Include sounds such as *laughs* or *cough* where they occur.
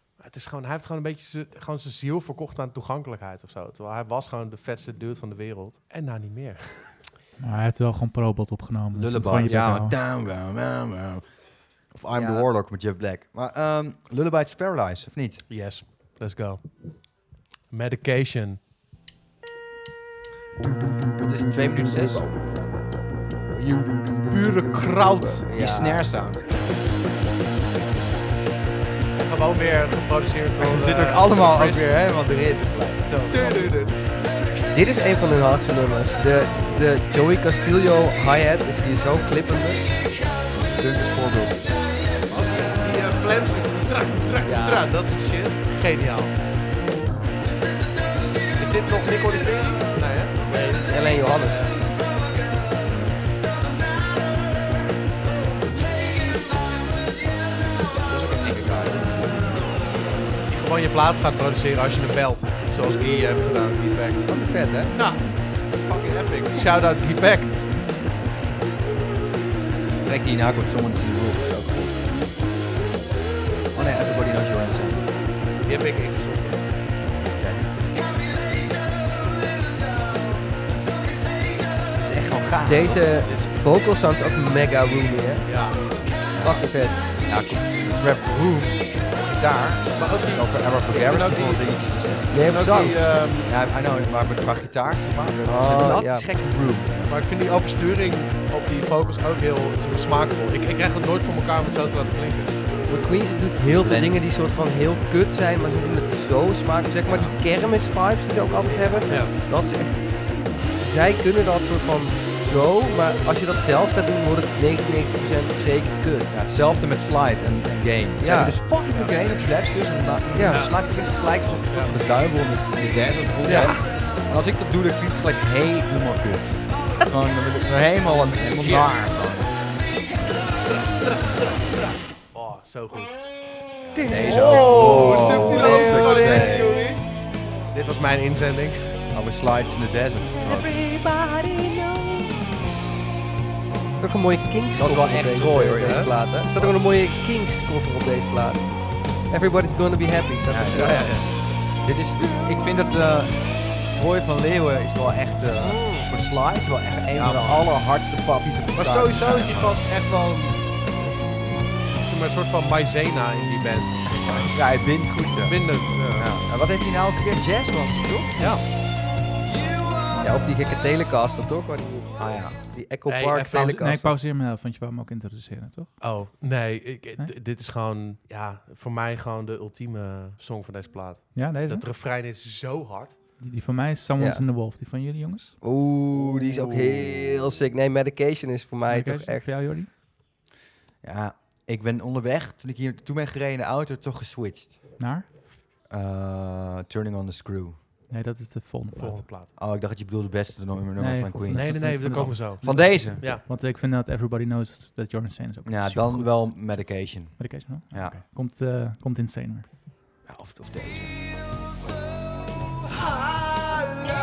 Het is gewoon, hij heeft gewoon een beetje z'n- gewoon zijn ziel verkocht aan toegankelijkheid of zo. Terwijl hij was gewoon de vetste dude van de wereld. En nou niet meer. Maar hij heeft wel gewoon Probot opgenomen. dus dat Lullaby, kan je ja, wel. down, down, down, down. Of I'm Ja. the Warlock met Jeff Black. Maar ehm Lullaby is Paradise, of niet? Yes, let's go. Medication. Het is 2 minuten 6. Pure kraut. Die snare sound. Gewoon weer geproduceerd door... Zit ook eh, *laughs* allemaal ook Chris. weer helemaal erin. Zo. Dit is een van hun hardste nummers. De, de Joey Castillo hi-hat is hier zo klippende. Dunke spoorbeeld. Die eh, flames, trak, trak, Ja. trak, dat soort shit. Geniaal. Is dit nog Nico de Nee, hè? Nee, dit is alleen Johannes. Die gewoon je plaat gaat produceren als je hem belt. Zoals Guy heeft gedaan, Guy Pack. Fucking vet, hè? Nou, fucking epic. Shout-out Guy Pack. Trek die na komt Someone's in the Room. is ook goed. Oh nee, Everybody Knows You're Insane. Die heb ik ingezonden. Dat is echt gewoon gaaf. Deze vocal sounds ook mega roomy, hè? Ja. Fucking vet. Ja, ik- het rap room. Gitaar. Maar ook die... Over Errol Ik vind Garris ook bijvoorbeeld die- dingetjes te zeggen. Nee, en op ook zang. die, ehm, nou Ja, I know, maar met qua gitaar zeg maar. Oh, dat ja. is gek met room. maar ik vind die oversturing op die focus ook heel het is wel smaakvol. Ik, ik krijg het nooit voor elkaar om het zo te laten klinken. McQueen ze doet heel veel Blend. dingen die soort van heel kut zijn, maar ze doen het zo smaak. Zeg maar die kermis vibes die ze ook altijd hebben. Ja. Dat is echt... Zij kunnen dat soort van zo, maar als je dat zelf gaat doen, wordt het 99% zeker kut. Ja, hetzelfde met slide en en game. Er zijn Ja. dus fucking veel game op slaps dus. En dan Ja. ja. slide klinkt het gelijk alsof het een soort van de duivel in de- in de dance of rond bent. En als ik dat doe, dan klinkt het gelijk helemaal *laughs* kut. Gewoon, dan ben ik helemaal, helemaal naar. Oh, zo goed. Deze ook. Oh, subtiel deze antwoord, ook. hè, Nee. Dit was mijn inzending. Over slides in the desert gesproken. Er staat ook een mooie Kings Dat is wel cover op echt deze- Troy, hoor, op deze ja. plaat. Hè? Er staat ook een mooie Kings cover op deze plaat. Everybody's gonna be happy. Staat er. Ja, ja, Dit is, ik vind dat eh Troy van Leeuwen is wel echt eh, voor slide wel echt een van de allerhardste pappies op de Maar plaat. sowieso is die gast echt wel een, zeg maar, een soort van Maizena in die band. Ja, hij bindt goed. Ja. Bindend. eh. Ja. En wat heeft hij nou ook weer? Jazzmaster, toch? Ja. Ja, of die gekke telecaster toch? Waar die, Ah ja. die Echo Nee, Park echt trouwens- telecaster. Kast. Nee, ik pauzeer me even, want je wou hem ook introduceren, toch? Oh, nee. Ik, ik- Nee? d- Dit is gewoon, ja, voor mij gewoon de ultieme song van deze plaat. Ja, deze? Dat refrein is zo hard. Die, die van mij is Someone's Ja. in the Wolf. Die van jullie, jongens? Oeh, die is ook heel sick. Nee, Medication is voor mij Oké, toch echt... Voor jou, Jordi? Ja, ik ben onderweg, toen ik hier toe ben gereden in de auto, toch geswitcht. Naar? Eh, turning on the screw. Nee, dat is de volgende plaat. Volgende plaat. Oh, ik dacht dat je bedoelde beste nummer, nummer Nee, van goed, Queen. nee. Nee, nee, nee, daar komen we zo. Van deze? Ja. Want ik vind dat Everybody Knows That You're Insane is ook Ja, supergoed. dan wel Medication. Medication wel? Ja. Oké. Komt, eh komt Insane weer. Ja, of, of deze.